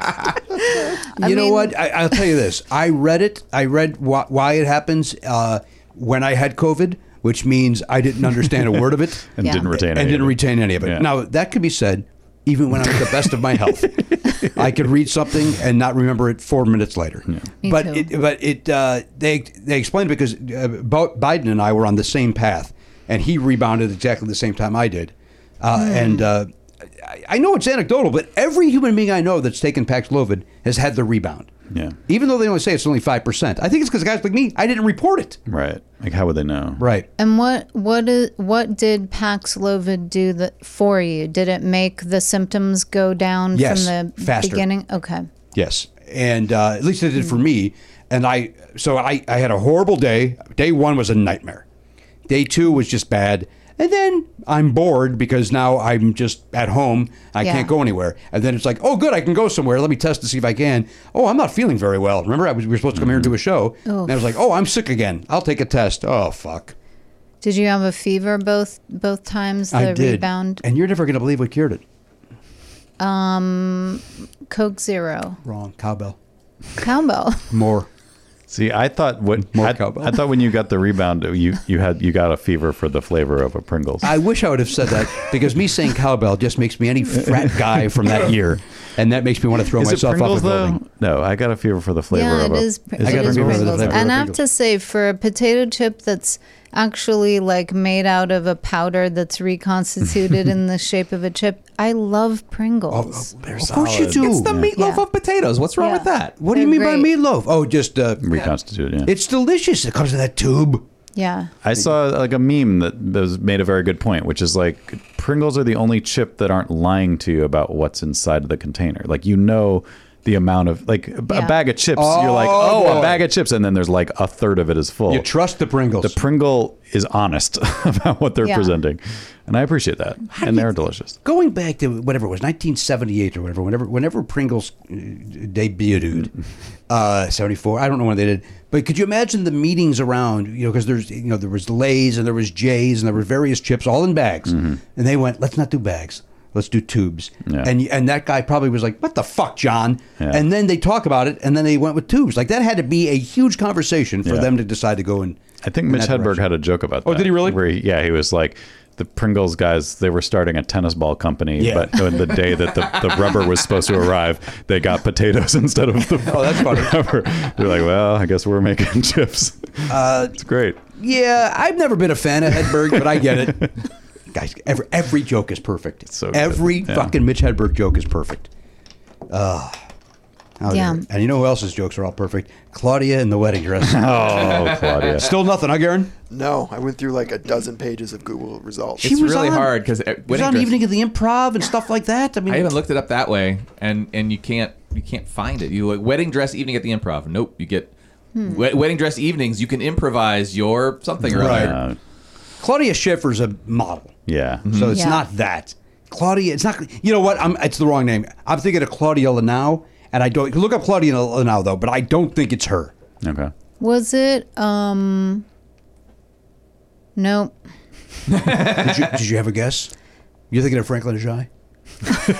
you know mean- what? I, I'll tell you this. I read it. I read wh- why it happens uh, when I had COVID, which means I didn't understand a word of it And Yeah. didn't retain and any didn't of it. retain any of it. Yeah. Now that could be said, even when I'm at the best of my health, I could read something and not remember it four minutes later. Me But too. it, but it uh, they they explained because uh, Bo- Biden and I were on the same path, and he rebounded exactly the same time I did, uh, Hmm. and. Uh, I- I know it's anecdotal, but every human being I know that's taken Paxlovid has had the rebound. Yeah. Even though they only say it's only 5%. I think it's because guys like me, I didn't report it. Right. Like, how would they know? Right. and what what is what did Paxlovid do that for you? Did it make the symptoms go down Yes, from the faster. beginning? Okay. Yes, and uh, at least it did for me. And I, so I, I had a horrible day. Day one was a nightmare. Day two was just bad. And then I'm bored because now I'm just at home. I Yeah. can't go anywhere. And then it's like, oh, good, I can go somewhere. Let me test to see if I can. Oh, I'm not feeling very well. Remember, I was, we were supposed to come here and do a show. And I was like, oh, I'm sick again. I'll take a test. Oh, fuck. Did you have a fever both both times the I did. rebound? And you're never going to believe what cured it. Coke Zero. Wrong. Cowbell. Combo. More. See, I thought what More I, cowbell. I thought when you got the rebound, you you had you got a fever for the flavor of a Pringles. I wish I would have said that because me saying cowbell just makes me any frat guy from that year, and that makes me want to throw Is it myself Pringles up a though? building. No, I got a fever for the flavor yeah, of it a. is. it It is got a Pringles. fever for the flavor of And I have Pringles. to say, for a potato chip that's actually like made out of a powder that's reconstituted in the shape of a chip, I love Pringles. Oh, Of course you do. It's the meatloaf Oh, Yeah. of potatoes. What's wrong Yeah. with that? What do you mean They're by great. meatloaf? Oh, just uh, Reconstitute. Yeah. it's delicious. It comes in that tube. Yeah. I saw like a meme that, that was made a very good point, which is like Pringles are the only chip that aren't lying to you about what's inside of the container. Like you know the amount of like a b- a Yeah. bag of chips. you're like, Oh, oh, boy. a bag of chips, and then there's like a third of it is full. You trust the Pringles. the Pringle is honest about what they're Yeah. presenting, and I appreciate that. And they're delicious. Going back to whatever it was, 1978 or whatever, whenever, whenever Pringles uh, Mm-hmm. debuted, uh, 74, I don't know when they did, but could you imagine the meetings around, you know, because there's, you know, there was Lay's and there was Jay's and there were various chips all in bags. And they went, let's not do bags. Let's do tubes. Mm-hmm. Yeah. And and that guy probably was like, what the fuck, John? Yeah. And then they talk about it and then they went with tubes. Like that had to be a huge conversation for Yeah. them to decide to go and. I think in Mitch that Hedberg direction. had a joke about that. Oh, did he really? Where he, yeah, he was like, the Pringles guys, they were starting a tennis ball company, Yeah. but on the day that the, the rubber was supposed to arrive, they got potatoes instead of the Oh, that's funny. rubber. They're like, well, I guess we're making chips. Uh, it's great. Yeah, I've never been a fan of Hedberg, but I get it. Guys, every every joke is perfect. so good. every Yeah. fucking Mitch Hedberg joke is perfect. How dare Yeah. you. Ah. And you know who else's jokes are all perfect? Claudia in the wedding dress. Oh, Claudia. Still nothing, huh, Garen? No, I went through like a dozen pages of Google results. It's really hard 'cause, uh, it was wedding on dress- Evening at the Improv and stuff like that. I mean, I even looked it up that way, and and you can't you can't find it. You like wedding dress evening at the improv. Nope, you get Hmm. we- wedding dress evenings. You can improvise your something or Right. other. Uh, Claudia Schiffer's a model. yeah. Mm-hmm. So it's Yeah. not that. Claudia, it's not. You know what? I'm, it's the wrong name. I'm thinking of Claudia Lanau, and I don't. Look up Claudia Lanau, though, but I don't think it's her. Okay. Was it? Um. Nope. Did you, did you have a guess? You're thinking of Franklin Ajay?